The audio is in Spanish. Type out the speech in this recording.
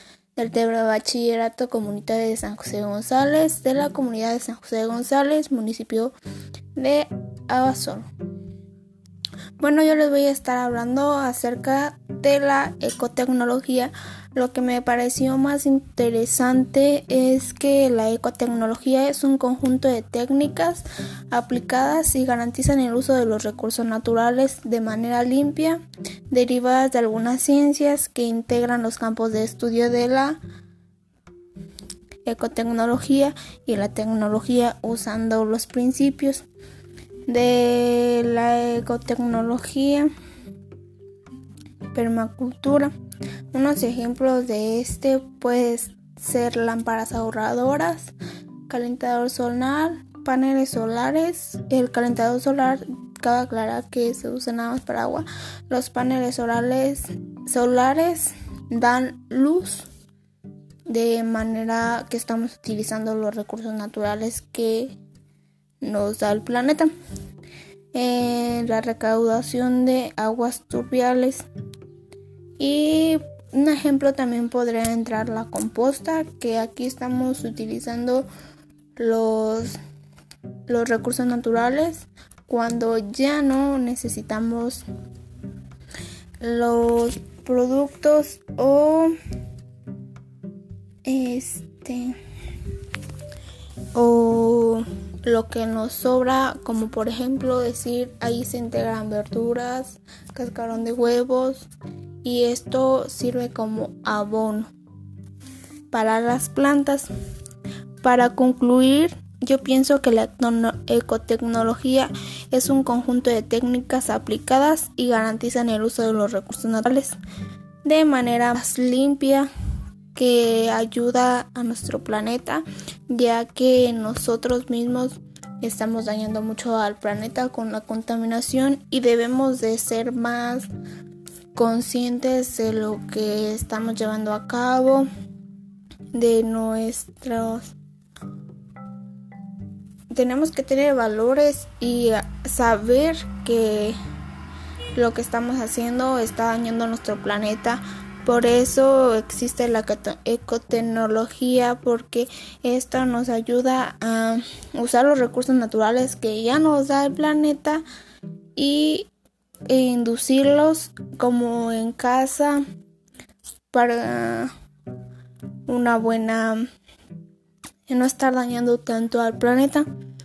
del Tebra Bachillerato Comunitario de San José González de la comunidad de San José González, municipio de Abasolo. Bueno, yo les voy a estar hablando acerca de la ecotecnología. Lo que me pareció más interesante es que la ecotecnología es un conjunto de técnicas aplicadas y garantizan el uso de los recursos naturales de manera limpia, derivadas de algunas ciencias que integran los campos de estudio de la ecotecnología y la tecnología usando los principios de la ecotecnología, permacultura. Unos ejemplos de este pueden ser lámparas ahorradoras, calentador solar, paneles solares. El calentador solar, cabe aclarar que se usa nada más para agua. Los paneles solares, solares dan luz de manera que estamos utilizando los recursos naturales que nos da el planeta. Eh, la recaudación de aguas turbiales y un ejemplo también podría entrar la composta que aquí estamos utilizando los los recursos naturales cuando ya no necesitamos los productos o este o lo que nos sobra, como por ejemplo decir ahí se integran verduras, cascarón de huevos y esto sirve como abono para las plantas. Para concluir, yo pienso que la ecotecnología es un conjunto de técnicas aplicadas y garantizan el uso de los recursos naturales de manera más limpia que ayuda a nuestro planeta, ya que nosotros mismos estamos dañando mucho al planeta con la contaminación y debemos de ser más conscientes de lo que estamos llevando a cabo, de nuestros... Tenemos que tener valores y saber que lo que estamos haciendo está dañando nuestro planeta por eso existe la ecotecnología porque esto nos ayuda a usar los recursos naturales que ya nos da el planeta y inducirlos como en casa para una buena no estar dañando tanto al planeta.